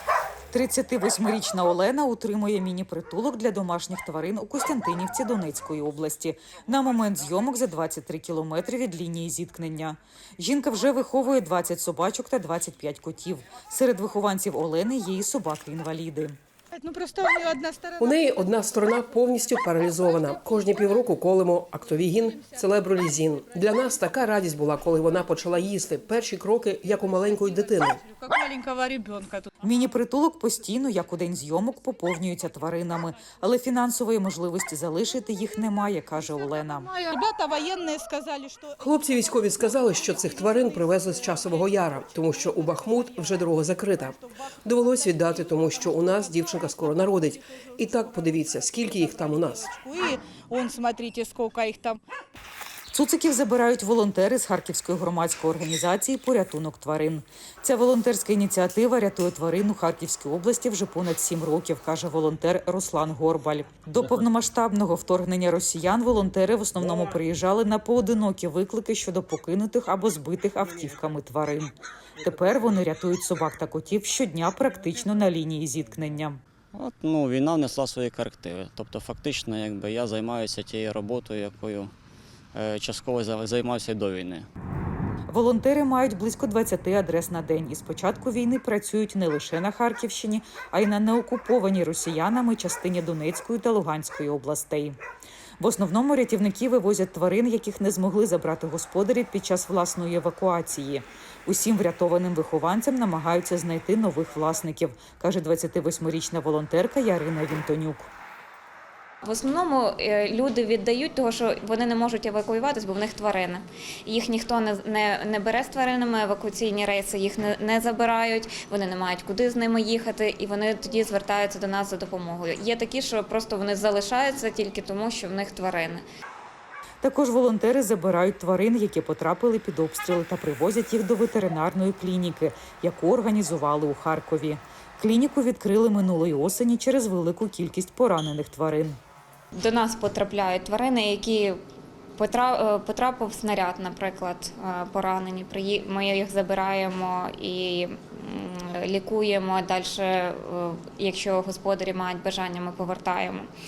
38-річна Олена утримує міні-притулок для домашніх тварин у Костянтинівці Донецької області. На момент зйомок за 23 кілометри від лінії зіткнення. Жінка вже виховує 20 собачок та 25 котів. Серед вихованців Олени є і собаки-інваліди. Ну просто у одна сторона. У неї одна сторона повністю паралізована. Кожні півроку колемо актовігін, целебролізін. Для нас така радість була, коли вона почала їсти. Перші кроки, як у маленької дитини. Тут. Міні-притулок постійно, як у день зйомок, поповнюється тваринами, але фінансової можливості залишити їх немає, каже Олена. Хлопці військові сказали, що цих тварин привезли з часового яра, тому що у Бахмут вже дорога закрита. Довелось віддати, тому що у нас дівчинка скоро народить. І так подивіться, скільки їх там у нас. он, смотрите, сколько их там. Цуциків забирають волонтери з Харківської громадської організації Порятунок тварин. Ця волонтерська ініціатива рятує тварин у Харківській області вже понад сім років, каже волонтер Руслан Горбаль. До повномасштабного вторгнення росіян волонтери в основному приїжджали на поодинокі виклики щодо покинутих або збитих автівками тварин. Тепер вони рятують собак та котів щодня, практично на лінії зіткнення. От, ну, війна внесла свої корективи. Тобто, фактично, якби я займаюся тією роботою, якою е, частково за- займався до війни. Волонтери мають близько 20 адрес на день і з початку війни працюють не лише на Харківщині, а й на неокупованій росіянами частині Донецької та Луганської областей. В основному рятівники вивозять тварин, яких не змогли забрати господарі під час власної евакуації. Усім врятованим вихованцям намагаються знайти нових власників, каже 28-річна волонтерка Ярина Вінтонюк. В основному е, люди віддають того, що вони не можуть евакуюватись, бо в них тварини. Їх ніхто не, не, не бере з тваринами, евакуаційні рейси їх не, не забирають, вони не мають куди з ними їхати, і вони тоді звертаються до нас за допомогою. Є такі, що просто вони залишаються тільки тому, що в них тварини. Також волонтери забирають тварин, які потрапили під обстріли, та привозять їх до ветеринарної клініки, яку організували у Харкові. Клініку відкрили минулої осені через велику кількість поранених тварин. До нас потрапляють тварини, які е, потрапив снаряд, наприклад, е, поранені. Ми їх забираємо і лікуємо. Далі, якщо господарі мають бажання, ми повертаємо.